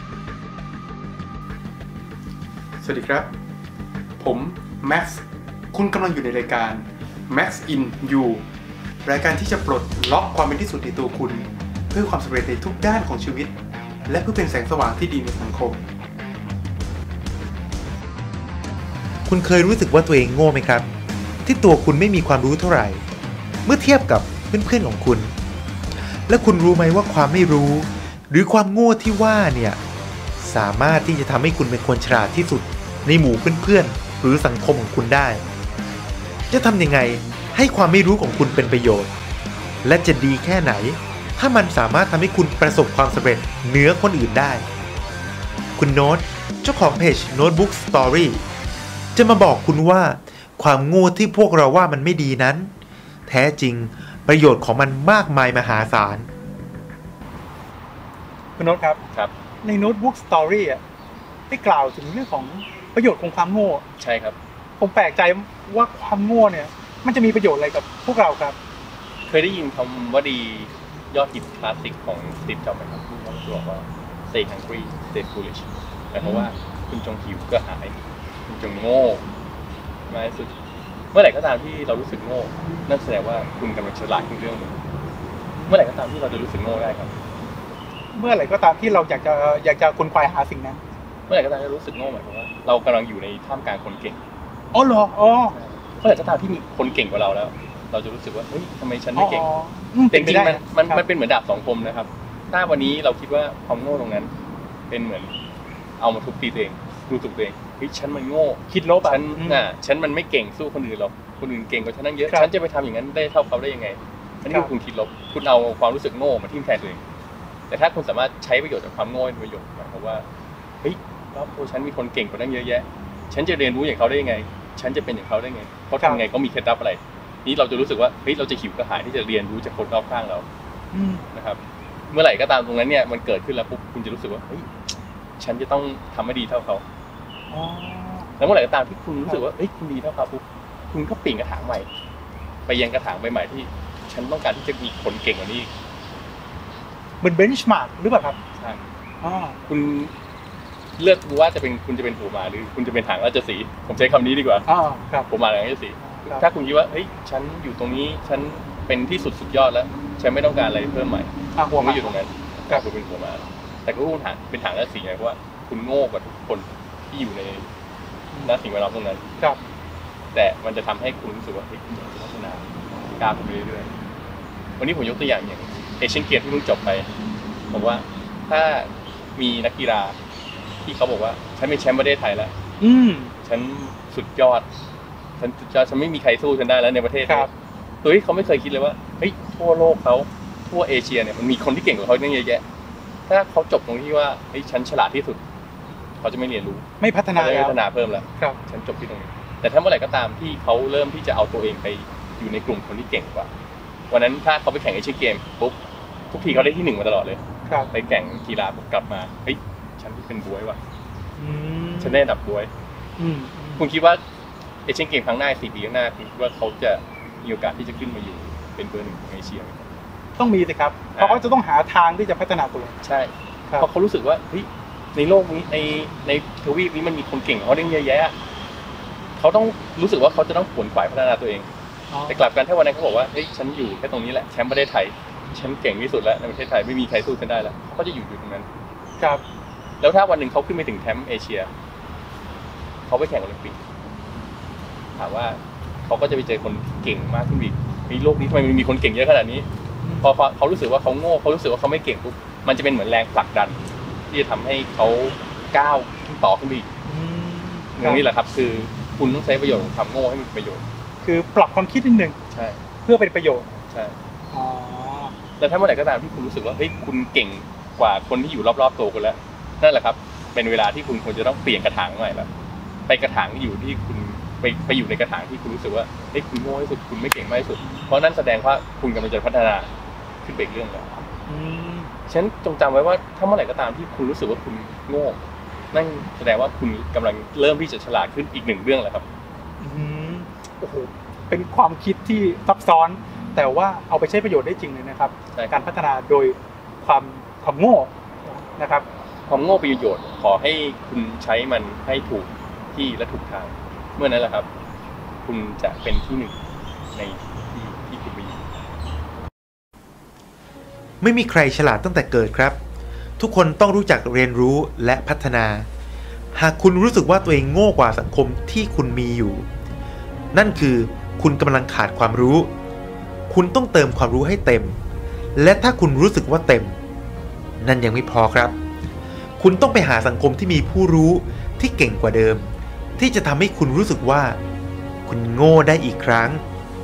สวัสดีครับ ผมแม็กซ์ คุณกำลังอยู่ในรายการ Max in You รายการที่จะปลดล็อกความเป็นที่สุดในตัวคุณ เพื่อความสำเร็จในทุกด้านของชีวิต และเพื่อเป็นแสงสว่างที่ดีในสังคม คุณเคยรู้สึกว่าตัวเองโง่ไหมครับ ที่ตัวคุณไม่มีความรู้เท่าไหร่ เมื่อเทียบกับเพื่อนๆของคุณ และคุณรู้ไหมว่าความไม่รู้ หรือความโง่ที่ว่าเนี่ยสามารถที่จะทำให้คุณเป็นคนฉลาดที่สุด ในหมู่เพื่อนๆหรือสังคมของคุณได้ จะทำยังไงให้ความไม่รู้ของคุณเป็นประโยชน์ และจะดีแค่ไหน ถ้ามันสามารถทำให้คุณประสบความสำเร็จเหนือคนอื่นได้ คุณโน้ตเจ้าของเพจ Notebook Story จะมาบอกคุณว่า ความโง่ที่พวกเราว่ามันไม่ดีนั้น แท้จริงประโยชน์ของมันมากมายมหาศาลคุณโน้ตครับครับ ในโน้ตบุ๊กสตอรี่อะได้กล่าวถึงเรื่องของประโยชน์ของความโง่ใช่ครับ ผมแปลกใจว่าความโง่เนี่ย มันจะมีประโยชน์อะไรกับพวกเราครับ เคยได้ยินคำว่าดียอดฮิตคลาสสิกของสตีฟจ็อบส์ไหมครับที่เขาบอกว่า stay hungry stay foolish หมายความว่าคุณจงหิวก็หาย คุณจงโง่มากที่สุด เมื่อไหร่ก็ตามที่เรารู้สึกโง่ นั่นแสดงว่าคุณกำลังฉลาดขึ้นเรื่องหนึ่งเมื่อไหร่ก็ตามที่เราจะรู้สึกโง่ได้ครับ เมื่อไหร่ก็ตามที่เราอยากจะอยากจะค้นควายหาสิ่งนั้น เมื่อไหร่ก็ตามที่รู้สึกโง่หมายความว่าเรากำลังอยู่ในท่ามกลางคนเก่งอ๋อเหรออ๋อเมื่อไหร่ก็ตามที่มีคนเก่งกว่าเราแล้ว เราจะรู้สึกว่าเฮ้ยทำไมฉันไม่เก่งอ๋ออืมแต่เป็จนริไปงได้ๆมันมันครับมันเป็นเหมือนดาบสองคมนะครับ ถ้าวันนี้เราคิดว่าความโง่ตรงนั้น เป็นเหมือนเอามาทุบตีตัวเอง ดูถูกตัวเองเฮ้ยฉันมันโง่คิดลบอะฉันอืมอ่าฉันมันไม่เก่งสู้คนอื่นหรอกคนอื่นเก่งกว่าฉันนั่งเยอะครับฉันจะไปทำอย่างนั้นได้เท่าเขาได้ยังไงอันนี้ครับคือคุณคิดลบคุณเอาความรู้สึกโง่มาทิ่มแทนตัวเองแต่ถ้าคุณสามารถใช้ประโยชน์จากความโง่เป็นประโยชน์หมายความว่าเฮ้ยรอบตัวฉันมีคนเก่งกว่านั่งเยอะแยะ ฉันจะเรียนรู้อย่างเขาได้ยังไง ฉันจะเป็นอย่างเขาได้ไงเขาทำยังไงเขามีเคล็ดลับอะไรนี้เราจะรู้สึกว่าเฮ้ยเราจะหิวกระหายที่จะเรียนรู้จากคนรอบข้างเราอืมนะครับเมื่อไหร่ก็ตามตรงนั้นเนี่ยมันเกิดขึ้นแล้วปุ๊บคุณจะรู้สึกว่าเฮ้ยฉันจะต้องทำให้ดีเท่าเขาอ๋อ แล้วเมื่อไหร่ก็ตามที่คุณรู้สึกว่าเฮ้ยคุณดีเท่าเขาปุ๊บคุณก็เปลี่ยนกระถางใหม่ ไปยังกระถางใหม่ๆที่ ฉันต้องการที่จะมีคนเก่งกว่านี้อีกเหมือนเบนช์มาร์กหรือเปล่าครับใช่อ๋อคุณเลือกดูว่าจะเป็นคุณจะเป็นหัวหมาหรือคุณจะเป็นหางราชสีห์ผมใช้คำนี้ดีกว่าอ๋อครับหัวหมาหรือหางราชสีห์ครับถ้าคุณคิดว่าเฮ้ยฉันอยู่ตรงนี้ฉันเป็นที่สุดสุดยอดแล้วฉันไม่ต้องการอะไรเพิ่มใหม่อะหัวคุณมาก็อยู่ตรงนั้นแต่คุณเป็นหัวหมา แต่ก็คุณหางเป็นหางราชสีห์ไงเพราะว่าคุณโง่กว่าทุกคน ที่อยู่ในหน้าสิ่งแวดล้อมตรงนั้น ครับ แต่มันจะทำให้คุณรู้สึกว่าเฮ้ยคุณอยากจะพัฒนาก้าวไปเรื่อยๆวันนี้ผมยกตัวอย่างอย่างเอเชียนเกมที่เพิ่งจบไปบอกว่าถ้ามีนักกีฬาที่เขาบอกว่าฉันเป็นแชมป์ประเทศไทยแล้ว อืม ฉันสุดยอด ฉันสุดยอด ฉันไม่มีใครสู้ฉันได้แล้วในประเทศครับโดยที่เขาไม่เคยคิดเลยว่า เฮ้ย ทั่วโลกเขาทั่วเอเชียเนี่ยมันมีคนที่เก่งกว่าเขาตั้งเยอะแยะ ถ้าเขาจบตรงที่ว่า เฮ้ย ฉันฉลาดที่สุด เขาจะไม่เรียนรู้ไม่พัฒนาเขาจะไม่แล้วพัฒนาเพิ่มแล้วครับฉันจบที่ตรงนี้ แต่ถ้าเมื่อไหร่ก็ตามที่เขาเริ่มที่จะเอาตัวเองไปอยู่ในกลุ่มคนที่เก่งกว่า วันนั้นถ้าเขาไปแข่งเอเชียนเกมปุ๊บทุกทีเขาได้ที่หนึ่งมาตลอดเลยครับไปแข่งกีฬาปุ๊บกลับมาเฮ้ยฉันเป็นบวยว่ะอืมฉันได้อันดับบวยอืมคุณคิดว่าเอเชียนเกมครั้งหน้าสี่ปีข้างหน้าคุณคิดว่าเขาจะมีโอกาสที่จะขึ้นมาอยู่เป็นเบอร์หนึ่งของเอเชียไหมต้องมีสิครับเพราะเขาจะต้องหาทางที่จะพัฒนาตัวเองใช่ครับเพราะเขารู้สึกว่าเฮ้ย ในโลกนี้ในในทวีปนี้มันมีคนเก่งกว่าเขาได้เยอะแยะเขาต้องรู้สึกว่าเขาจะต้องขวนขวายพัฒนาตัวเองอ๋อแต่กลับกันถ้าวันนั้นเขาบอกว่าเฮ้ยฉันอยู่แค่ตรงนี้แหละแชมป์ประเทศไทยฉันเก่งที่สุดแล้วในประเทศไทยไม่มีใครสู้ฉันได้แล้วเขาก็จะอยู่อยู่ตรงนั้น ครับ แล้วถ้าวันหนึ่งเขาขึ้นไปถึงแชมป์เอเชียเขาไปแข่งโอลิมปิกถามว่าเขาก็จะไปเจอคนเก่งมากขึ้นอีกในโลกนี้ทำไมมันมีคนเก่งเยอะขนาดนี้พอเขาเขารู้สึกว่าเขาโง่เขารู้สึกว่าเขาไม่เก่งปุ๊บมันจะเป็นเหมือนแรงผลักดัน ที่จะทำให้เขาก้าวต่อขึ้นไปอีกอืมตรงนี้แหละครับ คือคุณต้องใช้ประโยชน์ของความโง่ให้มันเป็นประโยชน์ คือปรับความคิดนิดหนึ่งใช่เพื่อเป็นประโยชน์ใช่อ๋อแล้วถ้าเมื่อไหร่ก็ตามที่คุณรู้สึกว่าเฮ้ยคุณเก่งกว่าคนที่อยู่รอบๆตัวคุณแล้วนั่นแหละครับ เป็นเวลาที่คุณควรจะต้องเปลี่ยนกระถางใหม่แล้วไปกระถางที่อยู่ที่คุณไปไปอยู่ในกระถางที่คุณรู้สึกว่าเฮ้ยคุณโง่ที่สุดคุณไม่เก่งมากที่สุด เพราะนั่นแสดงว่าคุณกำลังจะพัฒนาขึ้นไปอีกเรื่องแล้วอืม ฉะนันจงจำไว้ว่าถ้าเมื่อไหร่ก็ตามที่คุณรู้สึกว่าคุณโง่คนั่นแสดงว่าคุณกำลังเริ่มที่จะฉลาดขึ้นอีกหนึ่งเรื่องแล้วครับอืมโอ้โหเป็นความคิดที่ซับซ้อน แต่ว่าเอาไปใช้ประโยชน์ได้จริงเลยนะครับใช่ครับการพัฒนาโดยความความโง่นะครับ ความโง่เป็นประโยชน์ ขอให้คุณใช้มันให้ถูกที่และถูกทาง เมื่อนั้นแหละครับ คุณจะเป็นที่หนึ่งในที่ที่คุณมี ไม่มีใครฉลาดตั้งแต่เกิดครับ ทุกคนต้องรู้จักเรียนรู้และพัฒนา หากคุณรู้สึกว่าตัวเองโง่กว่าสังคมที่คุณมีอยู่ นั่นคือคุณกำลังขาดความรู้ คุณต้องเติมความรู้ให้เต็ม และถ้าคุณรู้สึกว่าเต็ม นั่นยังไม่พอครับ คุณต้องไปหาสังคมที่มีผู้รู้ที่เก่งกว่าเดิม ที่จะทำให้คุณรู้สึกว่า คุณโง่ได้อีกครั้ง